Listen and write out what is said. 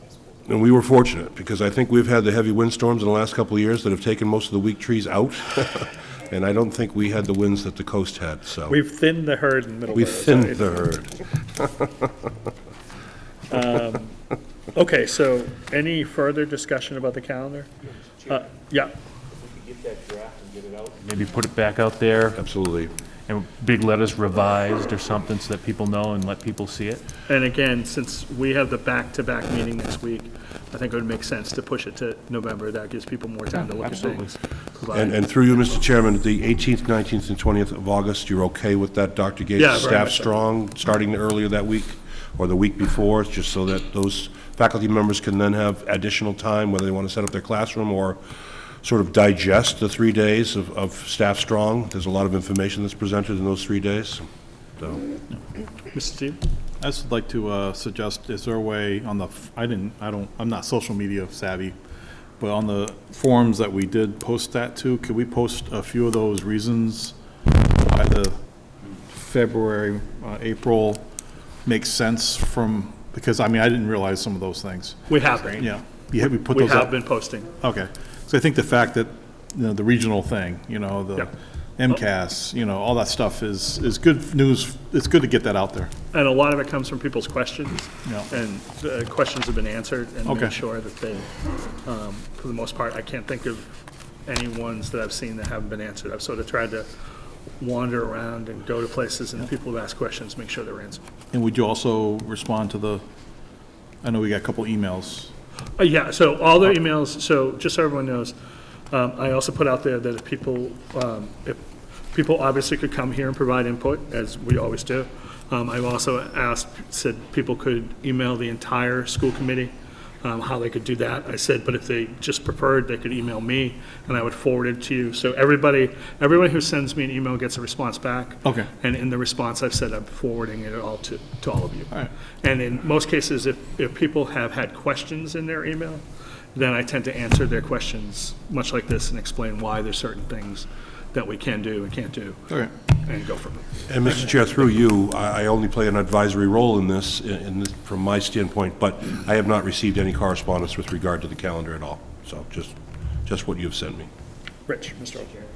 And we were fortunate, because I think we've had the heavy windstorms in the last couple of years that have taken most of the weak trees out, and I don't think we had the winds that the coast had, so. We've thinned the herd in We Middleborough. thinned the herd. Okay, so any further discussion about the calendar? Uh, Yeah, Maybe put it back out there Absolutely. and big letters revised or something so that people know and let people see it. and again, since we have the back-to-back meeting next week, I think it would make sense to push it to November. That gives people more time to look at things. But- And, and through you, Mr. Chairman, the 18th, 19th, and 20th of August, you're okay with that, Dr. Gates? Yeah, very Staff much so. strong, starting earlier that week, or the week before, just so that those faculty members can then have additional time, whether they want to set up their classroom or sort of digest the three days of, of staff strong. There's a lot of information that's presented in those three days, so. Mr. Steve? I just would like to uh, suggest, is there a way on the, f- I didn't, I don't, I'm not social media savvy, but on the forums that we did post that to, could we post a few of those reasons why the February, uh, April makes sense from, because, I mean, I didn't realize some of those things. We have been. Yeah, yeah, we put We those up. have been posting. Okay, so I think the fact that, you know, the regional thing, you know, the Yep. MCAS, you know, all that stuff is, is good news, it's good to get that out there. And a lot of it comes from people's questions. Yeah. And the questions have been answered and Okay. made sure that they, um, for the most part, I can't think of any ones that I've seen that haven't been answered. I've sort of tried to wander around and go to places and people have asked questions, make sure they're answered. And would you also respond to the, I know we got a couple emails. Uh, Yeah, so all the emails, so just so everyone knows, um, I also put out there that if people, um, if people obviously could come here and provide input, as we always do. Um, I've also asked, said people could email the entire school committee, um, how they could do that. I said, but if they just preferred, they could email me, and I would forward it to you. So everybody, everyone who sends me an email gets a response back. Okay. And in the response, I've said I'm forwarding it all to, to all of you. right. And in most cases, if, if people have had questions in their email, then I tend to answer their questions, much like this, and explain why there's certain things that we can do and can't do, Okay. and go from there. And Mr. Chair, through you, I, I only play an advisory role in this, in, in this- from my standpoint, but I have not received any correspondence with regard to the calendar at all, so just, just what you've sent me. Rich, Mr. O'Carroll.